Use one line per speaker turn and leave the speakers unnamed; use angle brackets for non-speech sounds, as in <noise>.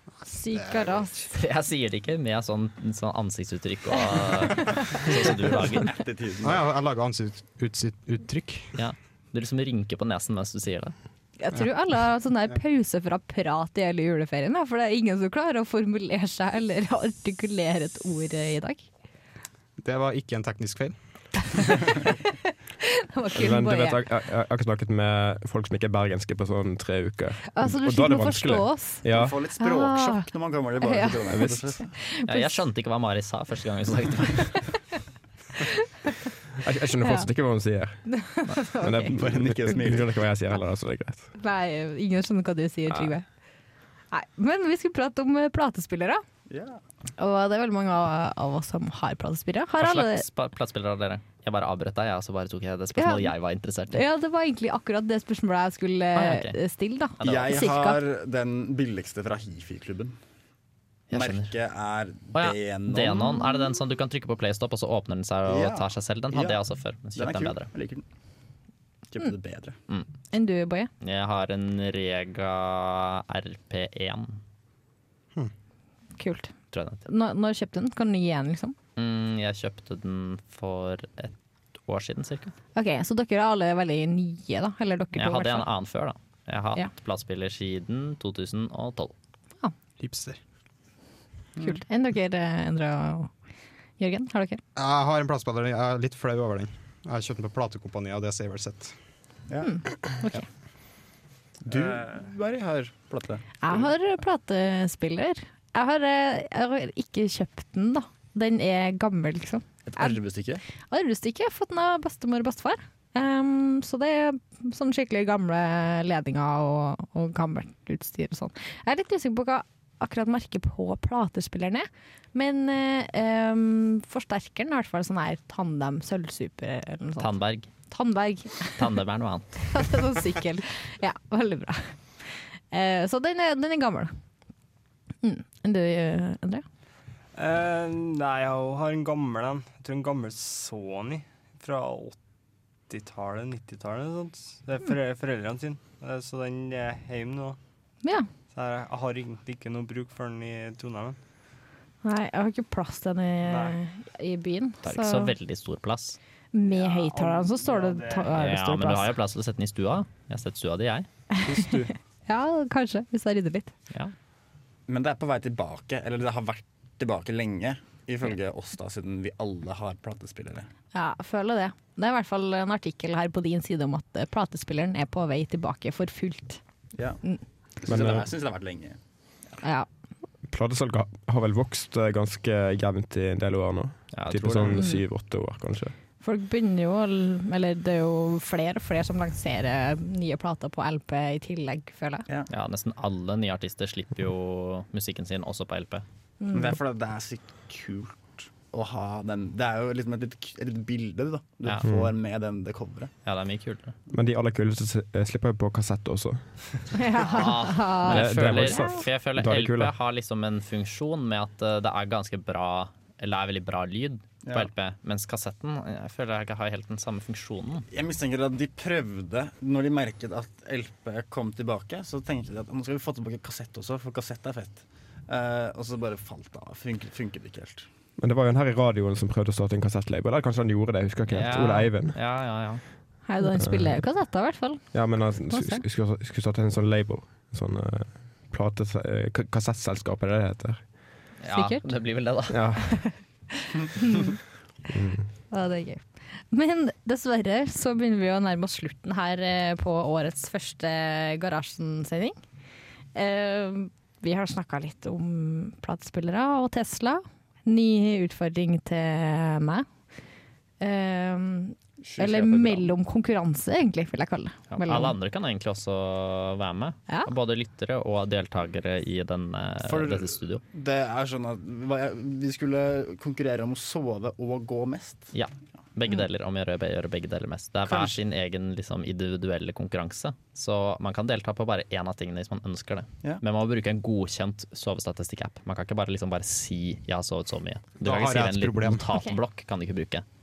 Syk garra.
<laughs> Jeg sier det ikke med sånn, sånn ansiktsuttrykk og sånn som du lager.
Attituden.
Nei, jeg lager ansiktsuttrykk.
Ja. Du liksom rynker på nesen mens du sier det.
Jeg tror alle har hatt sånn der pause fra prat i hele juleferien, da, for det er ingen som klarer å formulere seg eller <laughs> artikulere et ord eh, i dag.
Det var ikke en teknisk feil.
Det var kun
Men du
bare
vet,
jeg.
jeg, jeg, jeg har ikke snakket med folk som ikke er bergenske på sånn tre uker.
Altså, du
og da er
sliter
det
med å forstå
vanskelig.
oss.
Ja,
Man får litt språksjokk når man kommer tilbake
Ja.
til Trondheim. rett og slett.
Ja, jeg skjønte ikke hva Mari sa første gang vi snakket. med henne.
jeg, jeg skjønner fortsatt ikke hva hun
<laughs>
sier. Men det,
Ok.
hun skjønner ikke hva jeg sier heller, så det er greit.
Nei, ingen skjønner hva du sier, Trygve. Nei, men vi skulle prate om eh, platespillere,
Ja.
og det er veldig mange av- av oss som har platespillere. Har
Hva
alle
slags pa- platespillere har dere? Jeg bare avbrøt deg, ja, så bare tok jeg det spørsmålet
Ja.
jeg var interessert i.
ja, det var egentlig akkurat det spørsmålet jeg skulle
Ah, ja, ok.
eh, stille, da.
det var-
Jeg
Cirka.
har den billigste fra hifi-klubben.
Jeg skjønner.
Merket er
Å ja,
Denon.
Denon. Er det den som du kan trykke på PlayStop, og så åpner den seg og
Ja.
tar seg selv? Den hadde
Ja.
jeg også før, men så
Den er
kjøpte
kul.
den bedre.
Jeg liker den. Kjøpte det bedre.
Enn du, Boje?
Jeg har en Rega RP1,
Kult.
tror jeg den heter.
Når, når kjøpte du den? Kan du gi den, liksom?
Mm, jeg kjøpte den for et år siden, cirka.
Ok, Så dere er alle veldig nye, da? Eller dere to,
Jeg hadde
hvertfall.
en annen før, da. Jeg har
Ja.
hatt platespiller siden 2012.
Hipster.
Kult. Enn dere, Endre og Jørgen? Har dere?
Jeg har en platespiller, jeg er litt flau over den. Jeg har kjøpt den på platekompaniet, og det sier vel sitt.
Ja. Du, Mari, har plate.
Jeg har platespiller. Jeg har, eh, jeg har ikke kjøpt den, da. Den er gammel, liksom.
Et arvestykke.
Arvestikke har jeg fått den av bestemor og bestefar. Ehm, så det er sånn skikkelig gamle ledninger og, og gammelt utstyr og sånn. Jeg er litt usikker på hva akkurat merket på platespilleren er, men eh, ehm, forsterkeren er i hvert fall sånn her tandem sølvsuper eller noe sånt.
Tandberg.
Tandberg.
Tandem er noe annet.
<laughs> det er sånn sykkel. Ja, veldig bra. Eh, så den er, den er gammel. Mm. Du, eh, André?
Eh, nei, jeg har en gammel en. Jeg tror en gammel Sony fra 80-tallet, 90-tallet. eller sånt. Det er fore foreldrene sine, Eh, så den er hjemme nå.
Ja.
Så jeg jeg har egentlig ikke noe bruk for den i Trondheim.
Nei, jeg har ikke plass til den i, i byen. <laughs>
Tar ikke så veldig stor plass.
Med høyttaleren så står det ta- er det
Ja,
stor
men du har
plass.
jo plass til å sette den i stua. Jeg har sett stua di, jeg.
Ja, kanskje, hvis jeg rydder litt.
Ja.
Men det er på vei tilbake, eller det har vært tilbake lenge, ifølge oss, da, siden vi alle har platespillere.
Ja, jeg føler det. Det er i hvert fall en artikkel her på din side om at eh, platespilleren er på vei tilbake for fullt.
Ja.
Mm.
Jeg syns
Men,
det,
eh,
jeg synes det har vært lenge.
Ja.
Platesalget har- har vel vokst eh, ganske jevnt i en del år nå.
Ja, jeg
Type
tror det.
sånn
Mm.
syv-åtte år, kanskje.
Folk begynner jo å l- Eller det er jo flere og flere som lanserer nye plater på LP i tillegg, føler jeg.
Ja, nesten alle nye artister slipper jo musikken sin også på LP.
Men det er fordi det er sykt kult å ha den. Det er jo liksom et litt, et litt bilde da, du
Ja.
får med den, det coveret.
Ja, det er mye
<laughs>
kulere.
Men de aller kuleste s- eh, slipper jo på kassett også.
Ah.
Ah, Men jeg
Det- det er
føler,
faktisk sant.
for jeg føler
Da er det
LP
kule.
har liksom en funksjon med at eh, det er ganske bra Eller er veldig bra lyd på
Ja.
LP, mens kassetten jeg føler ikke har helt den samme funksjonen.
Jeg mistenker at de prøvde, når de merket at LP kom tilbake, så tenkte de at nå skal vi få tilbake kassett også, for kassett er fett. Eh, og så bare falt det av. Funket, funket ikke helt.
Men det var jo en her i radioen som prøvde å starte en kassettlabel. Eller kanskje han gjorde det, jeg husker ikke helt. Ole Eivind.
Ja, ja, ja.
Her, den spiller jo kassetter, i hvert fall.
Ja, men han
Hva sa
sk- skulle skulle starte en sånn label. En sånn eh, plates- eh, ka- kassettselskap, er det det heter?
ja
Sikkert.
det blir vel det, da.
Ja.
Ja, det er gøy. Men dessverre så begynner vi å nærme oss slutten her eh, på årets første Garasjen-sending. Eh, Vi har snakka litt om platespillere og Tesla. Ny utfordring til meg. Eh, Eller mellom konkurranse, egentlig, vil jeg kalle det.
Ja,
<laughs> Mellom-
alle andre kan egentlig også være med.
Ja.
Både lyttere og deltakere i den, eh,
For-
dette studio.
Det er sånn at hva- vi skulle konkurrere om å sove og gå mest.
Ja.
Mm.
Begge deler, om å gjøre gjøre begge deler mest. Det er hver
Kanskje-
sin egen liksom, individuelle konkurranse. Så man kan delta på bare én av tingene hvis man ønsker det.
Ja.
Men man må bruke en godkjent sovestatistikk-app. Man kan ikke bare, liksom, bare si 'jeg har sovet så mye'. Du
Da
kan ikke
har jeg et
skrive en liten
problem.
notatblokk. Kan du ikke bruke.